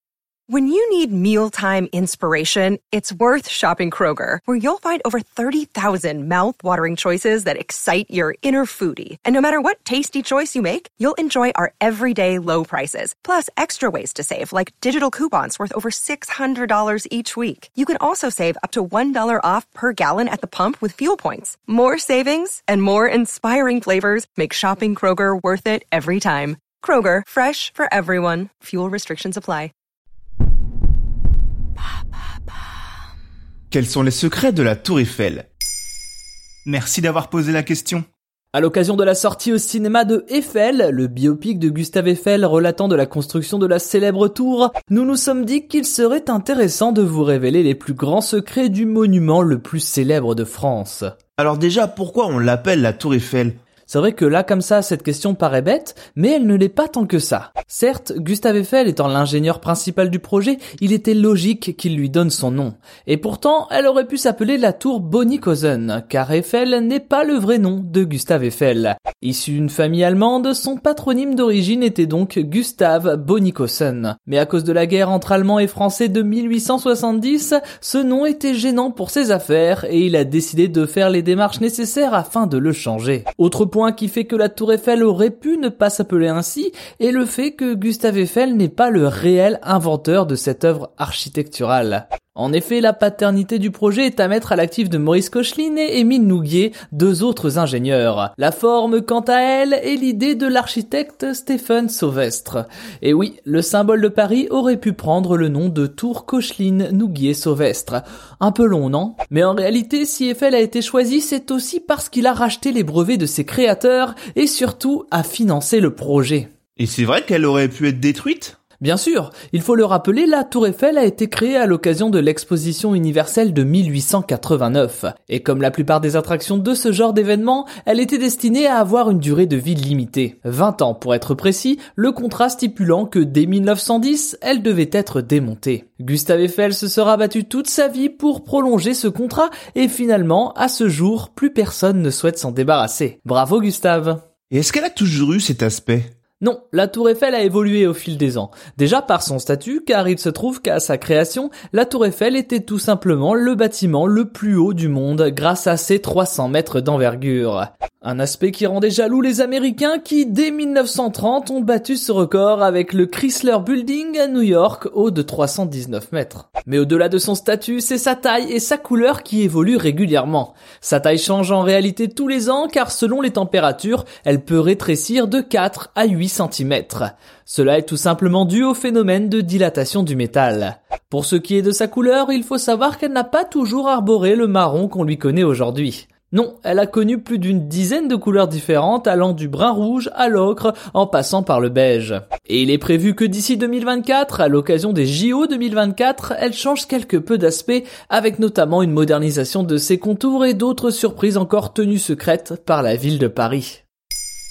When you need mealtime inspiration, it's worth shopping Kroger, where you'll find over 30,000 mouthwatering choices that excite your inner foodie. And no matter what tasty choice you make, you'll enjoy our everyday low prices, plus extra ways to save, like digital coupons worth over $600 each week. You can also save up to $1 off per gallon at the pump with fuel points. More savings and more inspiring flavors make shopping Kroger worth it every time. Kroger, fresh for everyone. Fuel restrictions apply. Quels sont les secrets de la Tour Eiffel? Merci d'avoir posé la question. À l'occasion de la sortie au cinéma de Eiffel, le biopic de Gustave Eiffel relatant de la construction de la célèbre tour, nous nous sommes dit qu'il serait intéressant de vous révéler les plus grands secrets du monument le plus célèbre de France. Alors déjà, pourquoi on l'appelle la Tour Eiffel? C'est vrai que là, comme ça, cette question paraît bête, mais elle ne l'est pas tant que ça. Certes, Gustave Eiffel étant l'ingénieur principal du projet, il était logique qu'il lui donne son nom. Et pourtant, elle aurait pu s'appeler la tour Bonikosen, car Eiffel n'est pas le vrai nom de Gustave Eiffel. Issu d'une famille allemande, son patronyme d'origine était donc Gustave Bonikosen. Mais à cause de la guerre entre Allemands et Français de 1870, ce nom était gênant pour ses affaires et il a décidé de faire les démarches nécessaires afin de le changer. Autre point qui fait que la tour Eiffel aurait pu ne pas s'appeler ainsi est le fait que Gustave Eiffel n'est pas le réel inventeur de cette œuvre architecturale. En effet, la paternité du projet est à mettre à l'actif de Maurice Koechlin et Émile Nouguier, deux autres ingénieurs. La forme, quant à elle, est l'idée de l'architecte Stéphane Sauvestre. Et oui, le symbole de Paris aurait pu prendre le nom de Tour Koechlin Nouguier Sauvestre. Un peu long, non? Mais en réalité, si Eiffel a été choisi, c'est aussi parce qu'il a racheté les brevets de ses créateurs et surtout a financé le projet. Et c'est vrai qu'elle aurait pu être détruite? Bien sûr, il faut le rappeler, la Tour Eiffel a été créée à l'occasion de l'exposition universelle de 1889. Et comme la plupart des attractions de ce genre d'événement, elle était destinée à avoir une durée de vie limitée. 20 ans pour être précis, le contrat stipulant que dès 1910, elle devait être démontée. Gustave Eiffel se sera battu toute sa vie pour prolonger ce contrat et finalement, à ce jour, plus personne ne souhaite s'en débarrasser. Bravo Gustave Et est-ce qu'elle a toujours eu cet aspect? Non, la tour Eiffel a évolué au fil des ans. Déjà par son statut, car il se trouve qu'à sa création, la tour Eiffel était tout simplement le bâtiment le plus haut du monde grâce à ses 300 mètres d'envergure. Un aspect qui rendait jaloux les Américains qui, dès 1930, ont battu ce record avec le Chrysler Building à New York, haut de 319 mètres. Mais au-delà de son statut, c'est sa taille et sa couleur qui évoluent régulièrement. Sa taille change en réalité tous les ans car selon les températures, elle peut rétrécir de 4 à 8 Cela est tout simplement dû au phénomène de dilatation du métal. Pour ce qui est de sa couleur, il faut savoir qu'elle n'a pas toujours arboré le marron qu'on lui connaît aujourd'hui. Non, elle a connu plus d'une dizaine de couleurs différentes allant du brun rouge à l'ocre en passant par le beige. Et il est prévu que d'ici 2024, à l'occasion des JO 2024, elle change quelque peu d'aspect avec notamment une modernisation de ses contours et d'autres surprises encore tenues secrètes par la ville de Paris.